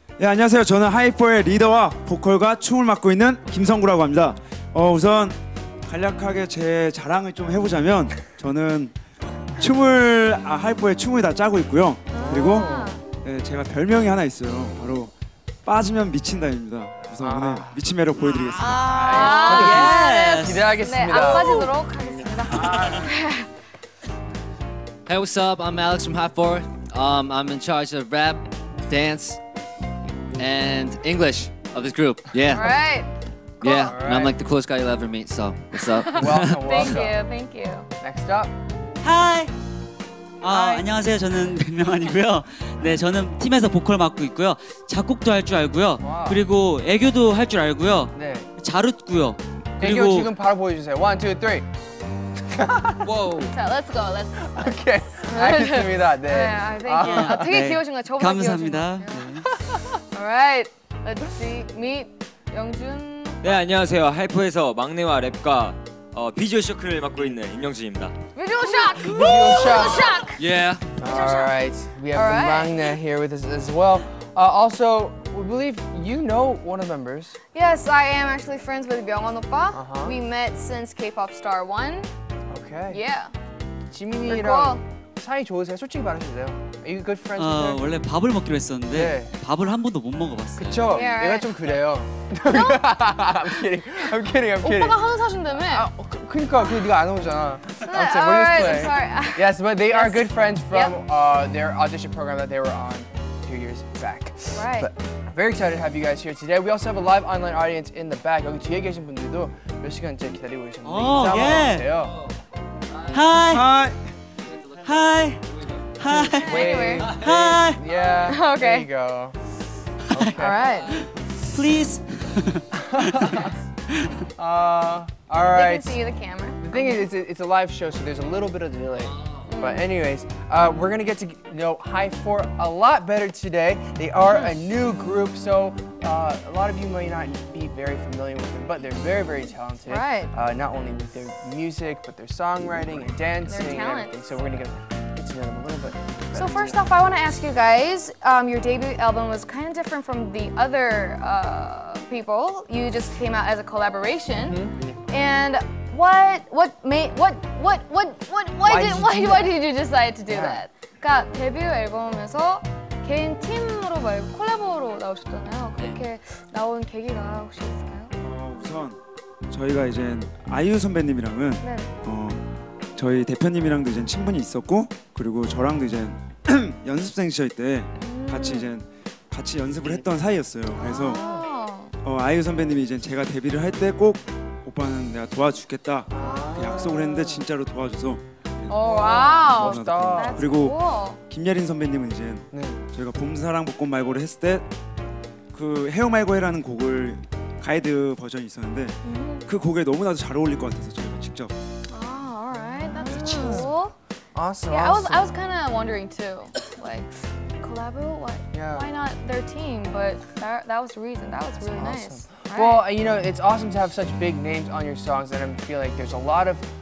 네, 안녕하세요. 저는 하이퍼의 리더와 보컬과 춤을 맡고 있는 김성구라고 합니다. 어, 우선 간략하게 제 자랑을 좀 해보자면 저는 춤을 아, 하이퍼의 춤을 다 짜고 있고요. 그리고 아. 네, 제가 별명이 하나 있어요. 바로 빠지면 미친다입니다. 그래서 오늘 미친 매력 보여드리겠습니다. 아, 네, 네, 기대하겠습니다. 안 빠지도록 하겠습니다. Hey, what's up? I'm Alex from Hot Four. Um, I'm in charge of rap, dance, and English of this group. Yeah, Alright. yeah. Cool. And I'm like the coolest guy you'll ever meet. So, what's up? welcome, Thank welcome. you, thank you. Next up. 하이. 아, 하이. 안녕하세요. 저는 백명환이고요. 네, 저는 팀에서 보컬 맡고 있고요. 작곡도 할 줄 알고요. 와우. 그리고 애교도 할 줄 알고요. 네. 잘 웃고요. 애교 그리고 지금 바로 보여주세요. One, two, three. 자, let's go, let's go. 오케이. 알겠습니다. 네, 네. 아, thank you. 아, 되게 네. 귀여우신 거예요. 저보다 감사합니다. 귀여우신 거예요. Alright, let's see. Meet 영준. 네 안녕하세요 하이퍼에서 막내와 랩과 어, 비주얼 쇼크를 맡고 있는 Visual shock. Yeah. All right. We have right. Magna here with us as well. Uh, also, we believe you know one of the members. Yes, I am actually friends with Byungwon Oppa. Uh -huh. We met since K-pop Star 1. Okay. Yeah. 지민이랑 um, 사이 좋으세요? 솔직히 말하셔도 Are you good friends with 어, her? 원래 밥을 먹기로 했었는데 네. 밥을 한 번도 못 먹어봤어요. 그쵸? Yeah, 얘가 right. 좀 그래요. I'm kidding. I'm kidding. I'm kidding. 오빠가 하는 사준다며. 아, 어, 그, 그니까 그 네가 안 오잖아. 아무튼 we're just Alright, I'm playing. sorry. Yes, but they are Yes. good friends from Yep. uh, their audition program that they were on few years back. Right. But very excited to have you guys here today. We also have a live online audience in the back. 여기 뒤에 계신 분들도 몇 시간째 기다리고 계셨는데 어, 인사 한번 예. 해주세요. 하이. Hi. Wait. Hi. Yeah. Okay. There you go. Okay. All right. Please. uh, all right. They can see the camera. The thing is, it's a, it's a, live show, so there's a little bit of delay. Mm. But anyways, uh, we're gonna get to know High Four a lot better today. They are a new group, so uh, a lot of you may not be very familiar with them, but they're very, very talented. Right. Uh, not only with their music, but their songwriting and dancing. Their. And everything. So we're gonna get them a little bit. So first off, I want to ask you guys, um, your debut album was kind of different from the other uh, people. You just came out as a collaboration, mm -hmm. and what what made what what what what why, why did, did why, why did you decide to do yeah. that? 그러니까 데뷔 앨범에서 개인 팀으로 말고 콜라보로 나오셨잖아요. 그렇게 나온 계기가 혹시 있을까요? 어, 우선 저희가 이제 아이유 선배님이랑은 네. 어, 저희 대표님이랑도 이제 친분이 있었고 그리고 저랑도 이제 연습생 시절 때 같이 이제 같이 연습을 했던 사이였어요. 그래서 아, 어, 아이유 선배님이 이제 제가 데뷔를 할 때 꼭 오빠는 내가 도와주겠다 그 약속을 했는데 진짜로 도와줘서 오 와우. 멋있다. 그리고. 김예린 선배님은 이제 네. 저희가 봄사랑 벚꽃 말고를 했을 때 그 헤어 말고 해라는 곡을 가이드 버전이 있었는데 그 곡에 너무나도 잘 어울릴 것 같아서 저 cool. Awesome. Yeah, I was. I was kind of wondering too, like collabo, why Yeah. why not their team? But that, that was the reason. That was really Awesome. nice. Well, you know, it's awesome to have such big names on your songs, and I feel like there's a lot of